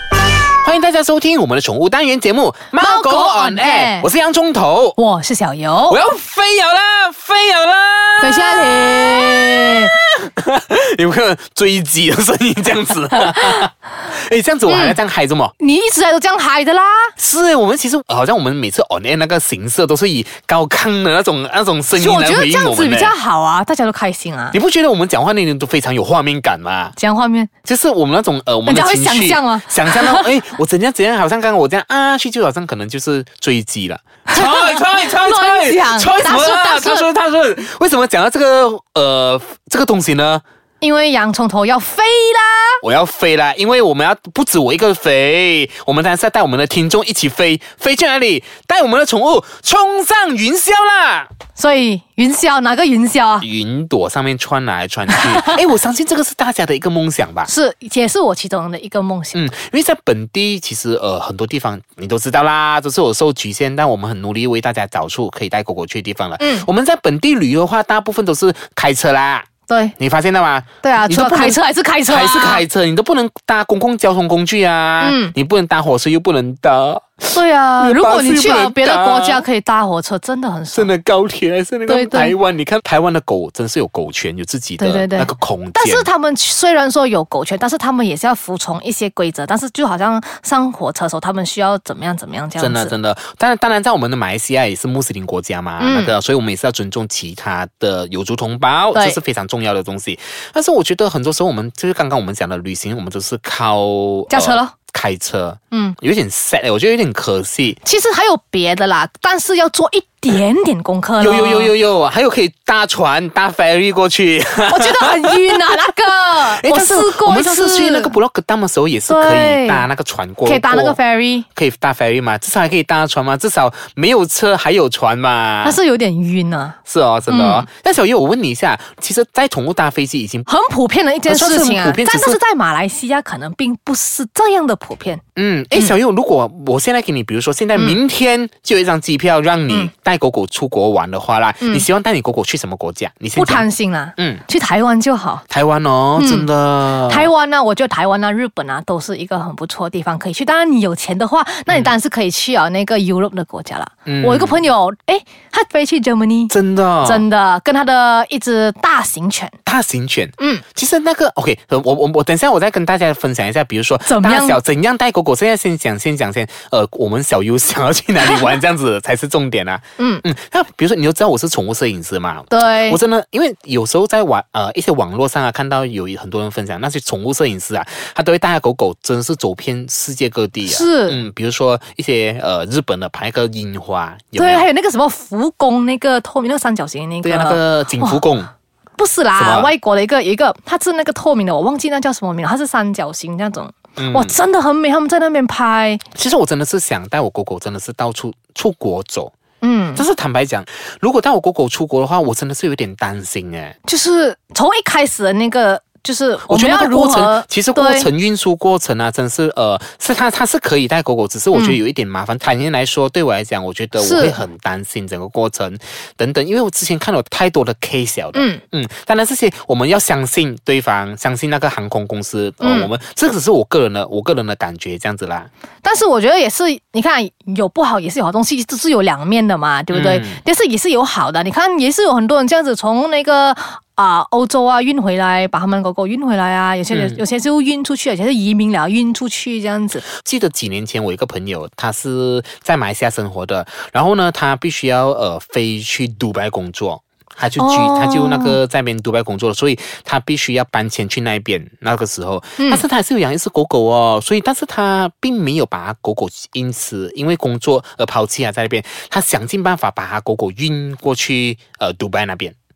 欢迎大家收听我们的宠物单元节目《猫狗 on air》，我是洋葱头，我是小我游，要飞了啦，飞了啦！等下你， 有没有追击的声音这样 子？哎，这样子我还要这样嗨着吗？嗯你一直都这样嗨的啦。是我们其实好像我们每次 on air 那个形式都是以高亢的那种那种声其实音我来觉得回这应样我子们比呢。较好啊，大家都开心啊。你不觉得我们讲话内容都非常有画面感吗？讲画面，就是我们那种呃，我们的人家会情绪想象啊吗想象到 哎，我怎样怎样，好像刚刚我这样啊，去就好像可能就是追 击了。吹吹吹乱吹讲吹什么啦？大他叔大说他说，为什么讲到这个呃这个东西呢？因为洋葱头要飞啦，我要飞啦，因为我们要不止我一个飞，我们当然是要带我们的听众一起飞，飞去哪里？带我们的宠物冲上云霄啦！所以云霄哪个云霄啊？云朵上面穿来穿 去，哎，我相信这个是大家的一个梦想吧。是，也是我其中的一个梦想。嗯，因为在本地，其实呃很多地方你都知道啦，都是有受局限，但我们很努力为大家找出可以带狗狗去的地方了。嗯，我们在本地旅游的话，大部分都是开车啦，对，你发现到吗？对啊，你除都了不能开车还是开车、啊，还是开。车，你都不能搭公共交通工具啊，嗯你不能搭火车，又不能搭对啊，你如巴果士你去不能了别的搭国家可以搭火车，真的很是爽。啊那高铁，还是那个对对台湾？你看台湾的狗真是有狗权，有自己对的对对那个空间。但是他们虽然说有狗权，但是他们也是要服从一些规则。但是就好像上火车的时候，他们需要怎么样怎么样这样真子。的真的，当然当然，在我们的马来西亚也是穆斯林国家嘛，嗯那个，所以我们也是要尊重其他的有族同胞，对这是非常重要的东西。但是我觉得很多时候我们就是刚刚我们讲的旅行，我们都是靠呃驾车咯开车，嗯，有点 sad，、欸、我觉得有点可惜。其实还有别的啦，但是要做一点点功课咯有有有，有有，还有可以搭船搭 ferry 过去。我觉得很晕啊，那个 诶我哎但是试我过一们上次，次去那个 block 当的时候也是可以对搭那个船过，可以搭那个过 ferry，可以搭 ferry 嘛，至少还可以搭船嘛，至少没有车还有船嘛。但是有点晕啊，是哦，真的、哦。但小叶，我问你一下，其实，在宠物搭飞机已经，很普遍的一件好像是事情啊。很普遍但但只是是在马来西亚可能并不是这样的普遍。嗯，哎，小叶，如果我现在给你，比如说现在明天就有一张机票让嗯你带狗狗出国玩的话啦，你希望带你狗狗去什么国家？你先不讲贪心啦，嗯去台湾就好。台湾哦，真的。台湾呢、我觉得台湾啊、日本啊都是一个很不错的地方可以去。当然，你有钱的话，那你当然是可以去啊那个 Europe 的国家啦。嗯我一个朋友，诶，他飞去 Germany，真的，哦真的跟他的一只大型犬，大型犬，嗯，其实那个 OK，呃我我我等一下我再跟大家分享一下，比如说怎么样大小怎样带狗狗，现在先讲先讲先，呃，我们小优 想要去哪里玩这样子才是重点啊，嗯嗯，那比如说你就知道我是宠物摄影师嘛，对我，真的，因为有时候在网呃一些网络上啊，看到有很多人分享那些宠物摄影师啊，他都会带狗狗，真的是走遍世界各地啊。是嗯，比如说一些呃日本的拍个樱花，有没对，有还有那个什么福宫那个透明那个三角形那个，对啊，那个景福宫，不是什么啦，外国的一个一个，它是那个透明的，我忘记那叫什么名了，它是三角形那种。嗯哇，真的很美，他们在那边拍，其实我真的是想带我狗狗，真的是到处出国走。嗯，但是坦白讲，如果带我狗狗出国的话，我真的是有点担心哎。就是从一开始的那个，就是我觉们得要那个如过何程，，其实过对程运输过程啊，真是呃，是它它是可以带狗狗，只是我觉得有一点麻烦。坦言来说，对我来讲，我觉得我是会很担心整个过程等等，因为我之前看了太多的 K 小的，嗯嗯，当然这些我们要相信对方，相信那个航空公司，呃、嗯我们这只是我个人的我个人的感觉这样子啦。但是我觉得也是，你看有不好也是有好东西，这是有两面的嘛，对不对？嗯但是也是有好的，你看也是有很多人这样子从那个啊、欧洲啊运回来，把他们狗狗运回来啊，有些人、嗯有些就运出去，有些是移民了运出去这样子，记得几年前我有一个朋友，他是在马来西亚生活的，然后呢，他必须要呃飞去迪拜工作。他就居，哦他就那个在那边迪拜工作了，所以他必须要搬迁去那边。那个时候，嗯但是他还是有养一只狗狗哦，所以但是他并没有把狗狗因此因为工作而抛弃啊，在那边，他想尽办法把他狗狗运过去呃迪拜那边。